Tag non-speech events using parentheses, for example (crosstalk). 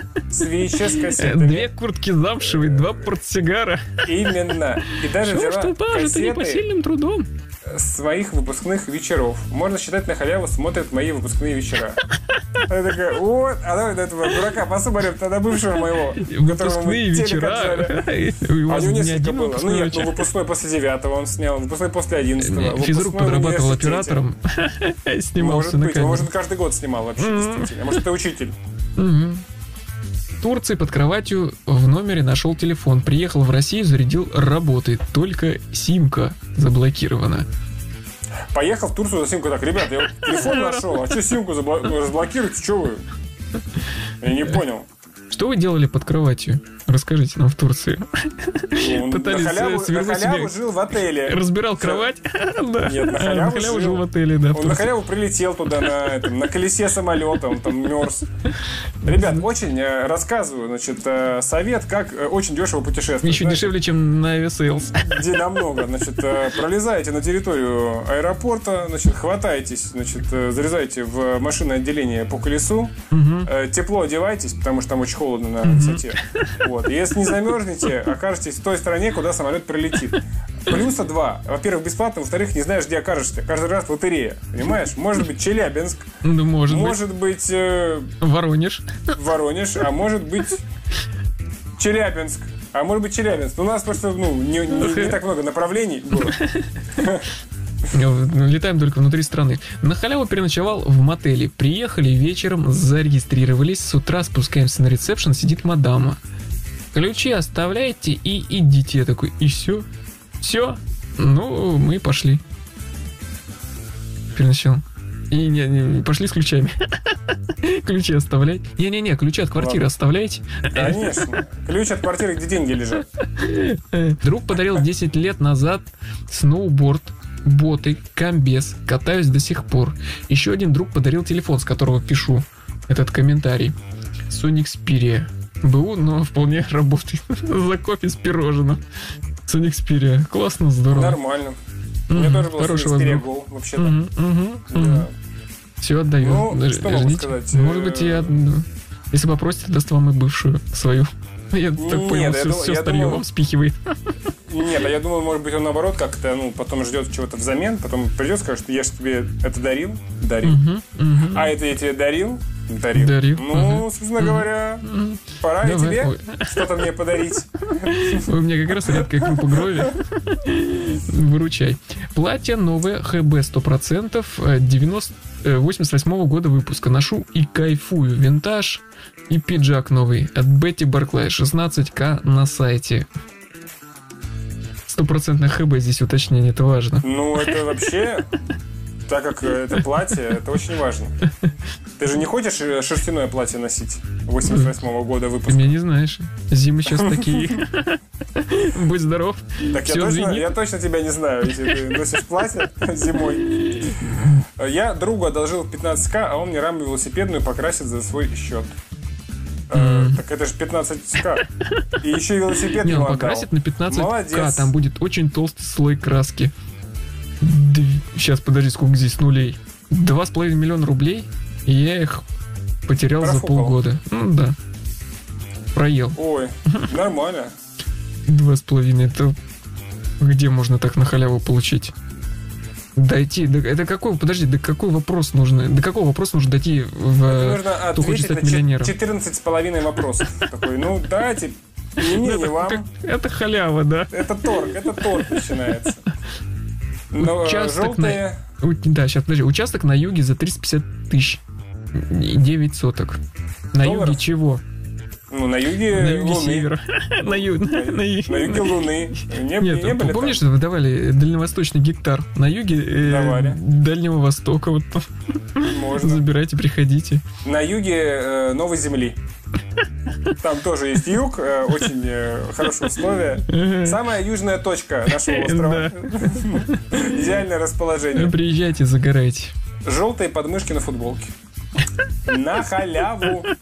с Две VHS-кассетами. куртки замшевые, два портсигара. Именно. И даже Все, взяла что пажито а кассеты непосильным трудом. с моих выпускных вечеров. Можно считать, на халяву смотрят мои выпускные вечера. Она такая, вот, а давай на этого дурака посмотрим, тогда бывшего моего, которого мы Выпускные телек вечера. отжали». (laughs) У А у вас него не несколько один было. Ну выпускной нет, ну вечер? выпускной после девятого он снял, выпускной после одиннадцатого. Э, Физрук подрабатывал оператором, (laughs) снимался Может на быть, он, камеру. М-м-м. может, каждый год снимал вообще, действительно. А Может, это учитель. Мгм. В Турции под кроватью в номере нашел телефон. Приехал в Россию, зарядил, работает. Только симка заблокирована. Поехал в Турцию за симку. Так, ребят, я вот телефон нашел, а что симку забла- разблокируете, что вы? Я не понял. Что вы делали под кроватью? Расскажите нам в Турции. (laughs) Он Пытались, на э, халяву, на свернуть халяву себе- жил в отеле. Разбирал кровать? (laughs) Да. Нет, на халяву жил. жил в отеле, да. в Он на Турции. халяву прилетел туда на, этом, на колесе самолета, он там мерз. Ребят, очень э, рассказываю, значит, э, совет, как э, очень дешево путешествовать. Еще Знаете, дешевле, чем на Aviasales. где намного. Значит, э, пролезаете на территорию аэропорта, значит, хватаетесь, значит, э, залезаете в машинное отделение по колесу, э, тепло одевайтесь, потому что там очень холодно на высоте. Вот. И Если не замерзнете, окажетесь в той стране, куда самолет прилетит. Плюса два. Во-первых, бесплатно, во-вторых, не знаешь, где окажешься. Каждый раз лотерея. Понимаешь? Может быть, Челябинск, Ну, может быть. может быть, э, Воронеж. Воронеж, а может быть Челябинск. А может быть Челябинск. Ну, у нас просто ну, не, не- не так много направлений было. Э, Летаем только внутри страны. На халяву переночевал в мотеле. Приехали вечером, зарегистрировались. С утра спускаемся на ресепшн, сидит мадама. Ключи оставляйте и идите. Я такой, и все? Все? Ну, мы пошли. Переночевал. И не, не, пошли с ключами. (laughs) Ключи оставляйте. Не-не-не, ключи от квартиры Ладно. оставляйте. Конечно. Ключ от квартиры, где деньги лежат. Друг подарил 10 лет назад сноуборд, боты, комбез. Катаюсь до сих пор. Еще один друг подарил телефон, с которого пишу этот комментарий. Sony Xperia. БУ, но вполне работает. (laughs) За кофе с пирожным. Sony Xperia. Классно, здорово. Нормально. У меня Мгм, тоже был хороший Sony Xperia вопрос. Go, вообще-то. Да. Все отдаю. Ну, Ж- что могу ждите. сказать, Может быть, э, я... ну, Если попросите, даст вам и бывшую свою. (laughs) Я так Нет, понял, я все, думал- я старье думал- вам спихивает. Нет, а я думал, может быть, он наоборот как-то, ну, потом ждет чего-то взамен, потом придет, скажет, что я же тебе это дарил, дарил. Мгм, мгм. А это я тебе дарил, дарил. Дарил, Ну, ага. собственно говоря, пора и Давай, тебе ой. что-то мне подарить. Ой, У меня как раз редкая группа Грови. Выручай. Платье новое ХБ 100%, э, 90, э, 88 года выпуска. Ношу и кайфую. Винтаж и пиджак новый от Бетти Барклай. 16к на сайте. Стопроцентное ХБ здесь уточнение, это важно. Ну, это вообще, так как э, это платье, это очень важно. Ты же не хочешь э, шерстяное платье носить 88 года Ты выпуска? меня не знаешь. Зимы сейчас такие. Будь здоров. Так я Всё точно, звенит. я точно тебя не знаю, если ты носишь платье (laughs) зимой. Я другу одолжил 15к, а он мне раму велосипедную покрасит за свой счет. Э, Так это же 15к. И еще и велосипед Не, ему он отдал. покрасит на 15 к Молодец. Там будет очень толстый слой краски. Сейчас, подожди, сколько здесь нулей? Два с половиной миллиона рублей. И я их потерял за Профукал. полгода. Ну да. Проел. Ой, нормально. Два с половиной. Это где можно так на халяву получить? Дойти. до- Это какой, подожди, до какой вопрос нужно? До какого вопроса нужно дойти в... Нужно Э, кто хочет ответить на стать миллионером? 14 с половиной вопросов. Такой, ну дайте, не мне, не Ну, (laughs) это, вам. как- это халява, да. Это торг, это торг начинается. Но э, Участок на- желтые... У- Да, сейчас, подожди. Участок на юге за 350 тысяч. 9 соток. На Долларов? юге чего? Ну, на юге, на юге Луны. севера. (laughs) на, ю- на, На ю- юге Луны. Не, Нет, не были помнишь, что выдавали дальневосточный гектар? На юге э, Давали. Дальнего Востока. Вот там там? Можно. забирайте, приходите. На юге э, Новой Земли. Там тоже есть юг, э, очень э, хорошие условия. Самая южная точка нашего острова. Идеальное расположение. Приезжайте, загорайте. (laughs) Желтые подмышки на футболке. На халяву.